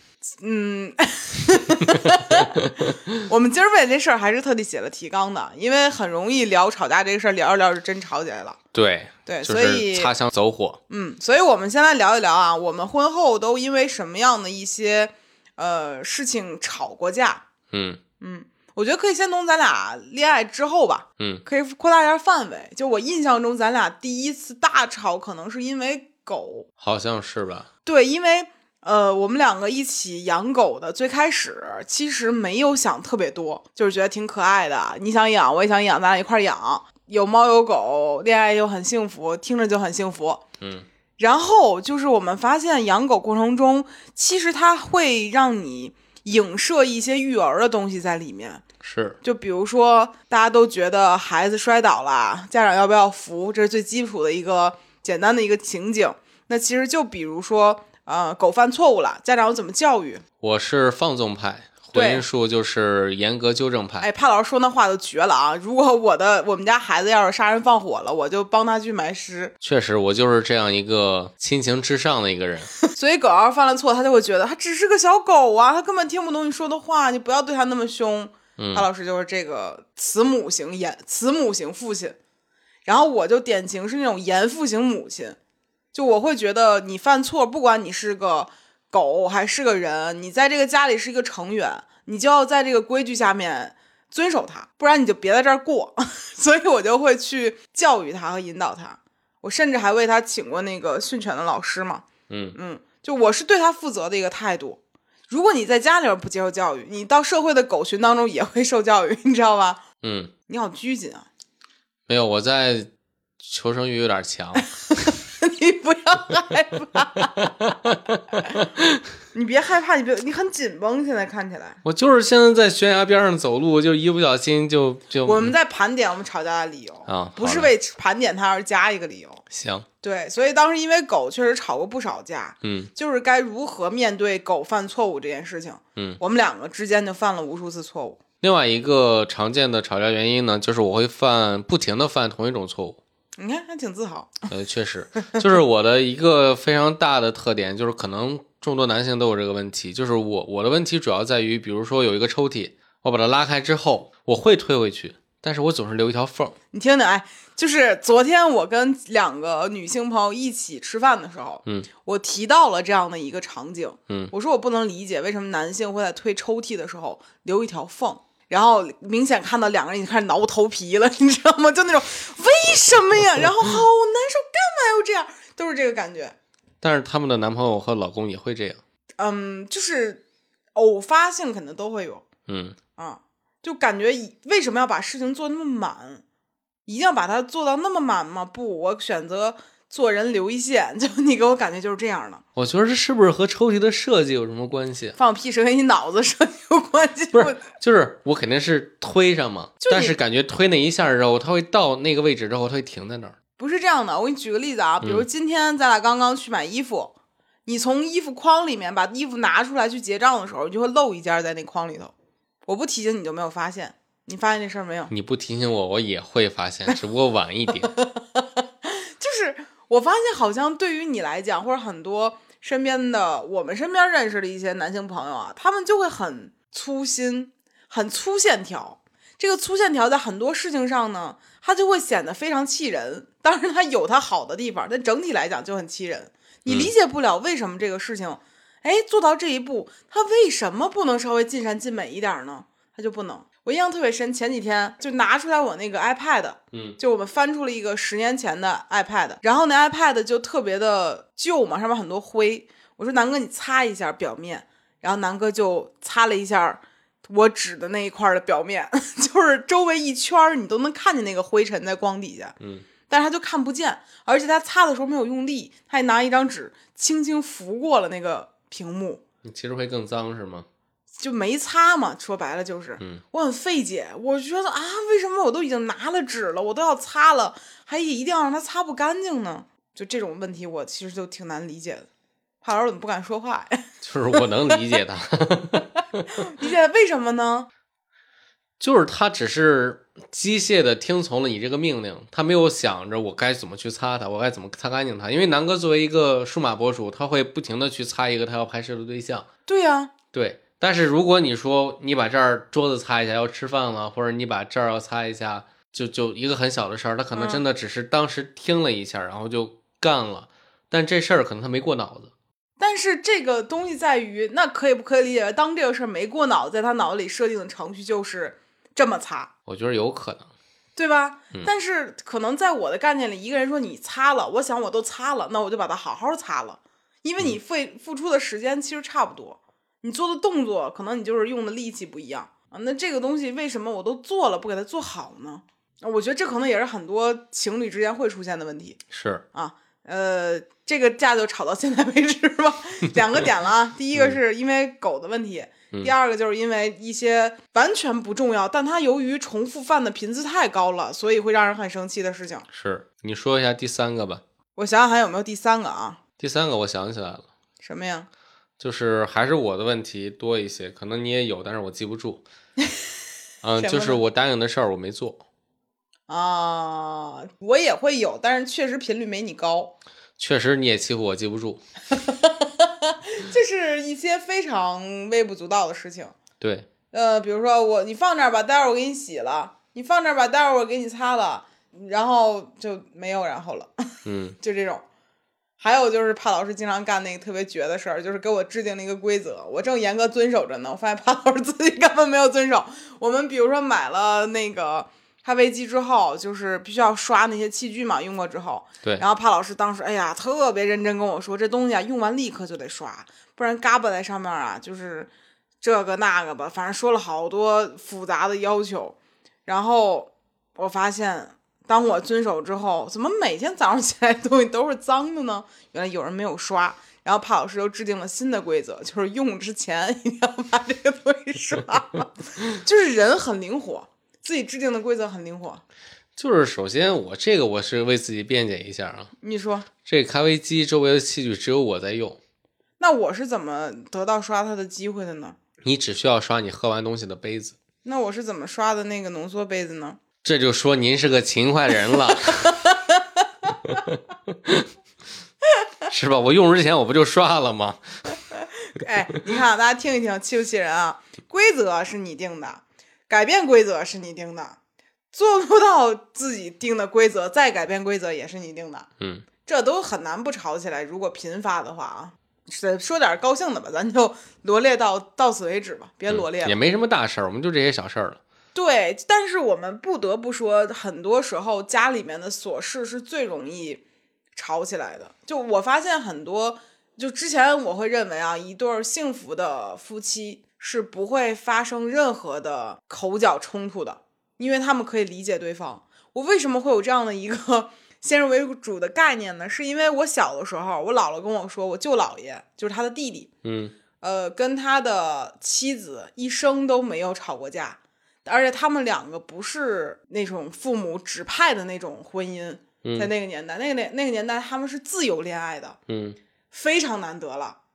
嗯，我们今儿为这事儿还是特地写了提纲的，因为很容易聊吵架这个事儿，聊着聊着真吵起来了。 对，对，就所以是擦枪走火。嗯，所以我们先来聊一聊啊，我们婚后都因为什么样的一些呃事情吵过架？嗯嗯，我觉得可以先从咱俩恋爱之后吧，嗯，可以扩大一下范围。就我印象中，咱俩第一次大吵可能是因为狗，好像是吧？对，因为呃，我们两个一起养狗的，最开始其实没有想特别多，就是觉得挺可爱的，啊你想养我也想养，咱俩一块儿养，有猫有狗，恋爱又很幸福，听着就很幸福。嗯然后就是我们发现养狗过程中，其实它会让你影射一些育儿的东西在里面。是。就比如说，大家都觉得孩子摔倒了，家长要不要扶？这是最基础的一个简单的一个情景。那其实就比如说，呃，狗犯错误了，家长要怎么教育？我是放纵派，回对音术就是严格纠正派。哎，帕老师说那话都绝了啊！如果我的我们家孩子要是杀人放火了，我就帮他去埋尸。确实，我就是这样一个亲情至上的一个人。所以狗要是犯了错，他就会觉得它只是个小狗啊，它根本听不懂你说的话，你不要对它那么凶。嗯潘老师就是这个慈母型严慈母型父亲，然后我就典型是那种严父型母亲，就我会觉得你犯错，不管你是个狗还是个人，你在这个家里是一个成员，你就要在这个规矩下面遵守它，不然你就别在这儿过。 所以我就会去教育他和引导他，我甚至还为他请过那个训犬的老师嘛。嗯嗯，就我是对他负责的一个态度。如果你在家里边不接受教育，你到社会的狗群当中也会受教育，你知道吧？嗯，你好拘谨啊！ 没有，我在求生欲有点强。你不要害怕，你别害怕，你别，你很紧绷，现在看起来。我就是现在在悬崖边上走路，就一不小心就就嗯我们在盘点我们吵架的理由啊不是好的为盘点它而加一个理由。行，对，所以当时因为狗确实吵过不少架，嗯就是该如何面对狗犯错误这件事情。嗯，我们两个之间就犯了无数次错误。另外一个常见的吵架原因呢，就是我会犯不停的犯同一种错误。你看，还挺自豪。呃，确实，就是我的一个非常大的特点，就是可能众多男性都有这个问题，就是我我的问题主要在于，比如说有一个抽屉，我把它拉开之后，我会推回去，但是我总是留一条缝儿。你听听，哎，就是昨天我跟两个女性朋友一起吃饭的时候，嗯，我提到了这样的一个场景，嗯我说我不能理解为什么男性会在推抽屉的时候留一条缝。然后明显看到两个人已经开始挠头皮了， 你知道吗？就那种为什么呀？然后好难受，干嘛要这样？都是这个感觉。但是他们的男朋友和老公也会这样，嗯，就是偶发性可能都会有嗯，啊，就感觉以为什么要把事情做那么满，一定要把它做到那么满吗？不，我选择做人留一线， 就你给我感觉就是这样的，我觉得这是不是和抽屉的设计有什么关系？放屁是跟你脑子设计有关系，不我是，就是我肯定是推上嘛，就但你是感觉推那一下之后，它会到那个位置之后，它会停在那儿。不是这样的，我给你举个例子啊，比嗯如今天咱俩刚刚去买衣服，你从衣服筐里面把衣服拿出来去结账的时候，你就会漏一件在那筐里头，我不提醒你就没有发现，你发现这事儿没有？你不提醒我，我也会发现，只不过晚 一点。就是我发现，好像对于你来讲，或者很多身边的我们身边认识的一些男性朋友啊，他们就会很粗心，很粗线条。这个粗线条在很多事情上呢，它就会显得非常气人。当然，它有它好的地方，但整体来讲就很气人。你理解不了为什么这个事情，哎，做到这一步，他为什么不能稍微尽善尽美一点儿呢？他就不能。我印象特别深，前几天就拿出来我那个 iPad，嗯，就我们翻出了一个十年前的 iPad，然后那 iPad 就特别的旧嘛，上面很多灰。我说南哥，你擦一下表面，然后南哥就擦了一下我指的那一块儿的表面， 就是周围一圈儿你都能看见那个灰尘在光底下。嗯，但是他就看不见，而且他擦的时候没有用力，他还拿一张纸轻轻拂过了那个屏幕，你其实会更脏是吗？就没擦嘛。说白了就是，嗯我很费解，我觉得啊，为什么我都已经拿了纸了，我都要擦了，还一定要让它擦不干净呢？就这种问题，我其实就挺难理解的。帕老师怎么不敢说话呀？ 就是我能理解他，理解为什么呢？就是他只是机械的听从了你这个命令，他没有想着我该怎么去擦它，我该怎么擦干净它。因为南哥作为一个数码博主，他会不停的去擦一个他要拍摄的对象，对呀、对。但是如果你说你把这儿桌子擦一下要吃饭了，或者你把这儿要擦一下，就就一个很小的事儿，他可能嗯真的只是当时听了一下，然后就干了。但这事儿可能他没过脑子，但是这个东西在于，那可以不可以理解为，当这个事儿没过脑子，在他脑子里设定的程序就是这么擦，我觉得有可能。对吧？但是可能在我的概念里，一个人说你擦了，我想我都擦了，那我就把它好好擦了，因为你费付出的时间其实差不多，你做的动作可能你就是用的力气不一样啊。那这个东西为什么我都做了，不给它做好呢？我觉得这可能也是很多情侣之间会出现的问题。是，啊，呃，这个架就吵到现在为止吧，两个点了啊。第一个是因为狗的问题，第二个就是因为一些完全不重要，但它由于重复犯的频次太高了，所以会让人很生气的事情。是，你说一下第三个吧。我想想还有没有第三个啊？第三个我想起来了，什么呀？就是还是我的问题多一些，可能你也有，但是我记 不住。嗯，什么就呢是我答应的事儿我没做，啊，我也会有，但是确实频率没你高，确实你也欺负我记不住。这是一些非常微不足道的事情。对，呃，比如说我你放这儿吧，待会儿我给你洗了；你放这儿吧，待会儿我给你擦了，然后就没有然后了。嗯， 就这种。还有就是帕老师经常干那个特别绝的事儿，就是给我制定了一个规则，我正严格遵守着呢。我发现帕老师 自己根本没有遵守。我们比如说买了那个咖啡机之后，就是必须要刷那些器具嘛，用过之后，对然后帕老师当时哎呀特别认真跟我说，这东西啊用完立刻就得刷，不然嘎巴在上面啊就是这个那个吧，反正说了好多复杂的要求。然后我发现当我遵守之后，怎么每天早上起来的东西都是脏的呢？原来有人没有刷。然后帕老师又制定了新的规则，就是用之前一定要把这个东西刷了。就是人很灵活，自己制定的规则很灵活。就是首先我这个我是为自己辩解一下啊，你说，这咖啡机周围的器具只有我在用，那我是怎么得到刷它的机会的呢？你只需要刷你喝完东西的杯子。那我是怎么刷的那个浓缩杯子呢？这就说您是个勤快人了， 是吧？我用之前我不就刷了吗？ 哎，你看，大家听一听，气不气人啊？规则是你定的，改变规则是你定的，做不到自己定的规则，再改变规则也是你定的，嗯，这都很难不吵起来。如果频发的话啊，是说点高兴的吧，咱就罗列到到此为止吧，别罗列了。也没什么大事儿，我们就这些小事儿了。对，但是我们不得不说，很多时候家里面的琐事是最容易吵起来的。就我发现很多，就之前我会认为啊，一对儿幸福的夫妻是不会发生任何的口角冲突的，因为他们可以理解对方。我为什么会有这样的一个 先入为主的概念呢？是因为我小的时候，我姥姥跟我说，我舅姥爷就是他的弟弟，嗯，呃，跟他的妻子一生都没有吵过架，而且他们两个不是那种父母指派的那种婚姻，嗯在那个年代，那个那那个年代他们是自由恋爱的，嗯，非常难得了。